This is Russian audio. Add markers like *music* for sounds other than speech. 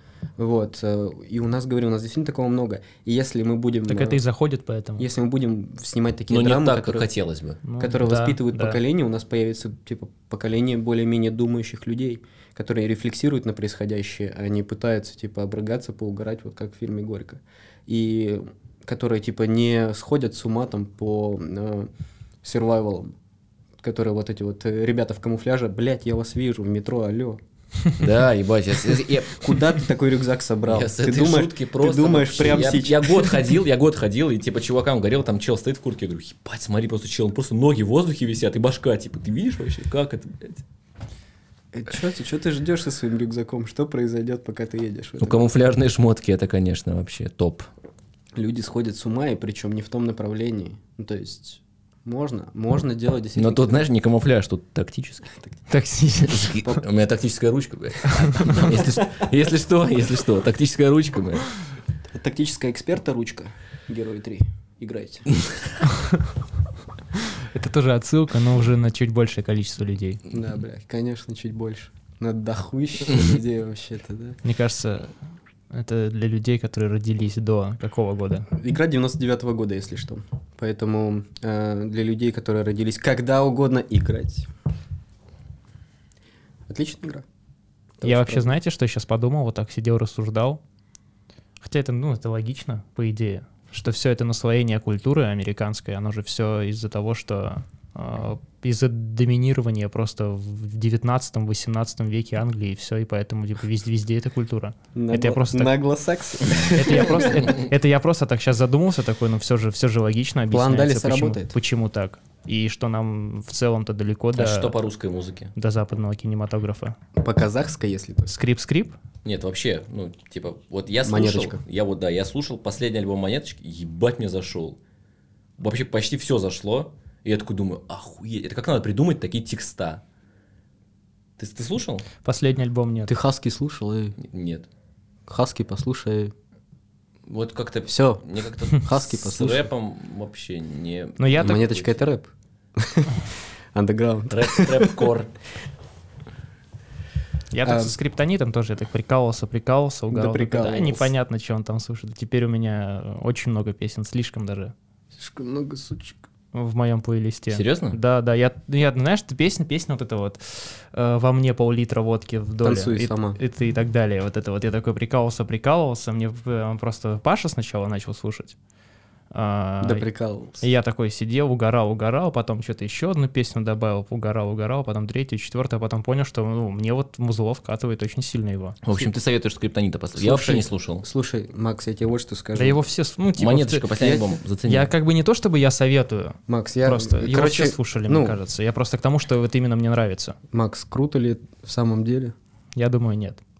Вот. э, И у нас, говорю, у нас действительно такого много. И если мы будем... Так э, это и заходит поэтому. Если мы будем снимать такие Но не драмы, так, как которые, хотелось бы. Ну, которые да, воспитывают да. *laughs* поколение, у нас появится типа поколение более-менее думающих людей, которые рефлексируют на происходящее, а не пытаются типа обрыгаться, поугарать, вот как в фильме Горько, и которые типа не сходят с ума там по э, сервайвалам, которые вот эти вот э, ребята в камуфляже, блядь, я вас вижу в метро, алло, *laughs* Да, ебать, я, я- я- куда ты такой рюкзак собрал? я с Ты этой думаешь, шутки ты просто думаешь вообще- прямо я, сейчас? я год ходил, я год ходил, и типа чувакам говорил, там чел стоит в куртке, я говорю, ебать, смотри, просто чел, он просто ноги в воздухе висят, и башка, типа, ты видишь вообще, как это, блядь? Че ты, Э, чё ты ждешь со своим рюкзаком? Что произойдет, пока ты едешь? в Ну, этом? камуфляжные шмотки, это, конечно, вообще топ. люди сходят с ума, и причем не в том направлении. Ну, то есть можно, можно делать действительно. Но тут, знаешь, не камуфляж, тут тактически. Токсичный. У меня тактическая ручка, блядь. Если ш- Если что, если что, тактическая ручка, блядь. Тактическая эксперта ручка. Герой 3. Играйте. Это тоже отсылка, но уже на чуть большее количество людей. Да, блядь, конечно, чуть больше. На *laughs* дохуище людей вообще-то, да. Мне кажется, это для людей, которые родились до какого года? Игра 99-го года, если что. Поэтому э, для людей, которые родились когда угодно, играть. Отличная игра. Так Я что- вообще, знаете, что я сейчас подумал, вот так сидел, рассуждал. Хотя это, ну, это логично, по идее, что все это наслоение культуры американской, оно же все из-за того, что э, из-за доминирования просто в 19-18 веке Англии, и все, и поэтому типа, везде, везде эта культура. Нагло, это я просто так- нагло секс. *laughs* Это я просто, это, это я просто так сейчас задумался такой, но все же, все же логично План объясняется, Далиса почему, работает. почему так. И что нам в целом-то далеко А до, что по русской музыке? до западного кинематографа. По-казахской, если то. Скрип-скрип? Нет, вообще, ну, типа, вот я слушал, Монеточка. я вот, да, я слушал последний альбом Монеточки, ебать мне зашел. Вообще почти все зашло, и я такой думаю, охуеть, это как надо придумать такие текста? Ты, ты слушал? Последний альбом нет. хаски слушал, и Н- Нет. хаски послушай. Вот как-то... Все, Мне как-то Хаски с послушай. рэпом вообще не... Но я так Монеточка это рэп. *laughs* Андеграунд. Рэп, рэп-кор. Я так А. со скриптонитом тоже я так прикалывался, прикалывался, угал. прикалывался. непонятно, что он там слушает. Теперь у меня очень много песен, слишком даже Слишком много сучек. в моем плейлисте. Серьезно? Да, да. Я, ну, я знаешь, ты песня, песня вот эта вот э, «Во мне пол-литра водки в доле». Танцуй и, сама. И, ты- и так далее. Вот это вот. Я такой прикалывался, прикалывался. Мне э, просто Паша сначала начал слушать. А, Да прикалывался. и я такой сидел, угорал, угорал, потом что-то еще одну песню добавил, угорал, угорал, потом третью, четвертую, а потом понял, что ну, мне вот музло вкатывает очень сильно его. В общем, ты советуешь скриптонита послушать. Я вообще Слушай, не слушал. Слушай, Макс, я тебе вот что скажу. Да его все, с- ну, типа, Монеточка, в- последний я- *laughs* альбом, зацени. Я как бы не то, чтобы я советую, Макс, я... просто его Короче, все слушали, ну, мне кажется. Я просто к тому, что вот именно мне нравится. Макс, круто ли в самом деле? Я думаю, нет.